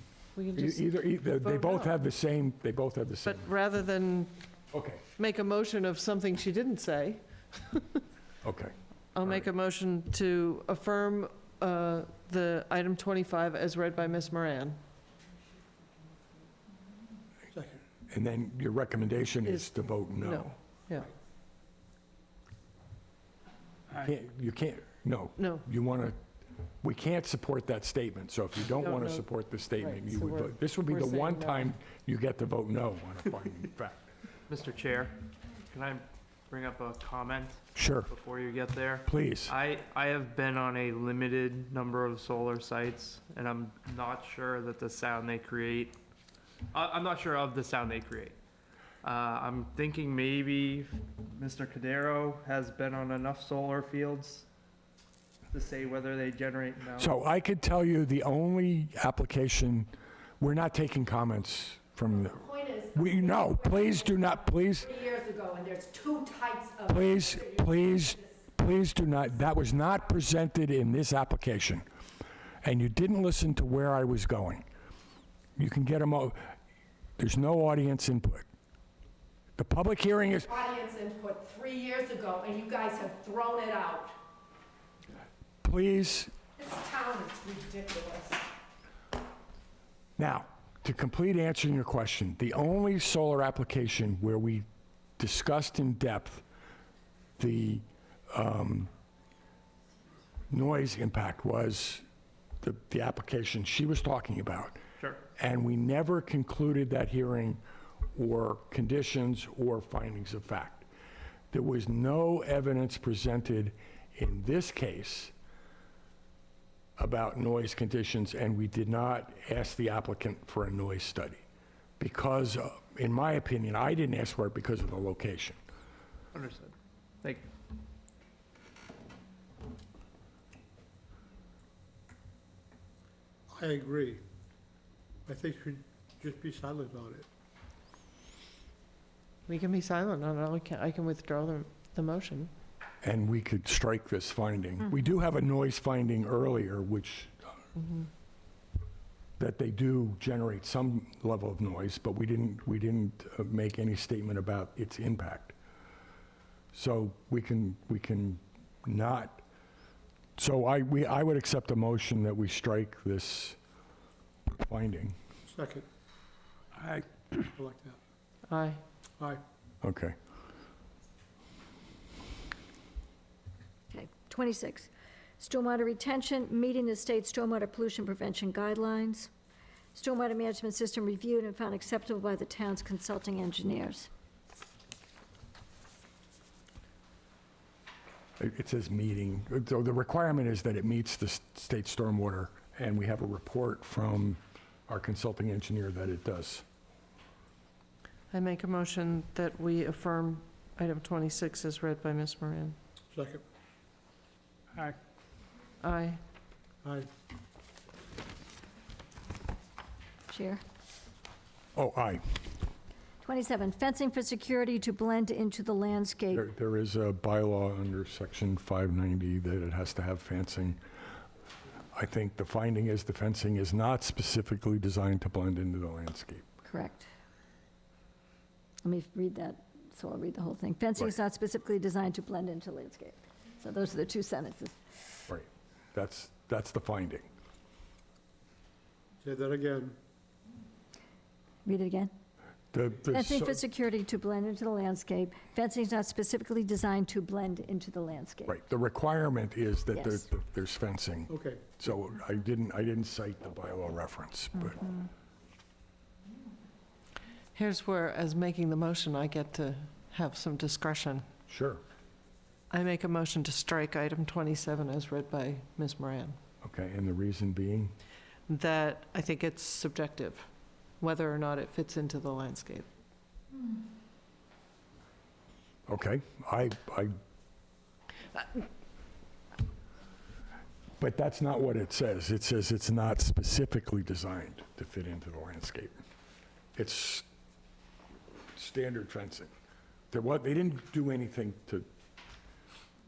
We can E- just, Either, either, they vote both no. have the same, they both have the but same. rather than Okay, make a motion of something she didn't say, okay. I'll make a motion to affirm uh, the item 25 as read by Ms. Moran. And then your recommendation is Is- to vote no. no, yeah. Can't- You can't, no, No, you want to, we can't support that statement, so if you don't No, want to no. support the statement, Right, you so would we're- vote, this would be we're the saying one no. time you get to vote no on a finding of fact. Mr. Chair, can I bring up a comment Sure, before you get there? please. I, I have been on a limited number of solar sites, and I'm not sure that the sound they create, I, I'm not sure of the sound they create. Uh, I'm thinking maybe Mr. Cadero has been on enough solar fields to say whether they generate now. So I could tell you the only application, we're not taking comments from the, Point is, we, no, please do not, please, three years ago, and there's two types of. please, please, please do not, that was not presented in this application. And you didn't listen to where I was going. You can get them, all- there's no audience input. The public hearing is, Audience input three years ago, and you guys have thrown it out. please, This town is ridiculous. Now, to complete answering your question, the only solar application where we discussed in depth the um, noise impact was the, the application she was talking about. Sure. And we never concluded that hearing or conditions or findings of fact. There was no evidence presented in this case about noise conditions, and we did not ask the applicant for a noise study. Because, uh, in my opinion, I didn't ask for it because of the location. Understood. Thank you. I agree. I think we just be silent about it. we can be silent on it. We can- I can withdraw the, the motion. And we could strike this finding. We do have a noise finding earlier, which, that they do generate some level of noise, but we didn't, we didn't uh, make any statement about its impact. So we can, we can not, so I, we, I would accept a motion that we strike this finding. Second, I I like that. Aye. Aye. Okay. Okay, 26, stormwater retention, meeting the state stormwater pollution prevention guidelines. Stormwater management system reviewed and found acceptable by the town's consulting engineers. It it says meeting, so the requirement is that it meets the s- state stormwater, and we have a report from our consulting engineer that it does. I make a motion that we affirm item 26 as read by Ms. Moran. Second, Aye. aye. Chair. Oh, aye, 27, fencing for security to blend into the landscape. there there is a bylaw under section 590 that it has to have fencing. I think the finding is the fencing is not specifically designed to blend into the landscape. Correct. Let me read that, so I'll read the whole thing. Fencing is Right. not specifically designed to blend into landscape. So those are the two sentences. Right, that's, that's the finding. Say that again. Read it again. The- the Fencing so- for security to blend into the landscape. Fencing is not specifically designed to blend into the landscape. Right, the requirement is that there- Yes. there's fencing. Okay, So I didn't, I didn't cite the bylaw reference, but Here's where, as making the motion, I get to have some discretion. sure, I make a motion to strike item 27 as read by Ms. Moran, okay, and the reason being? that I think it's subjective, whether or not it fits into the landscape. Okay, I, I. But that's not what it says. It says it's not specifically designed to fit into the landscape. It's standard fencing. There was, they didn't do anything to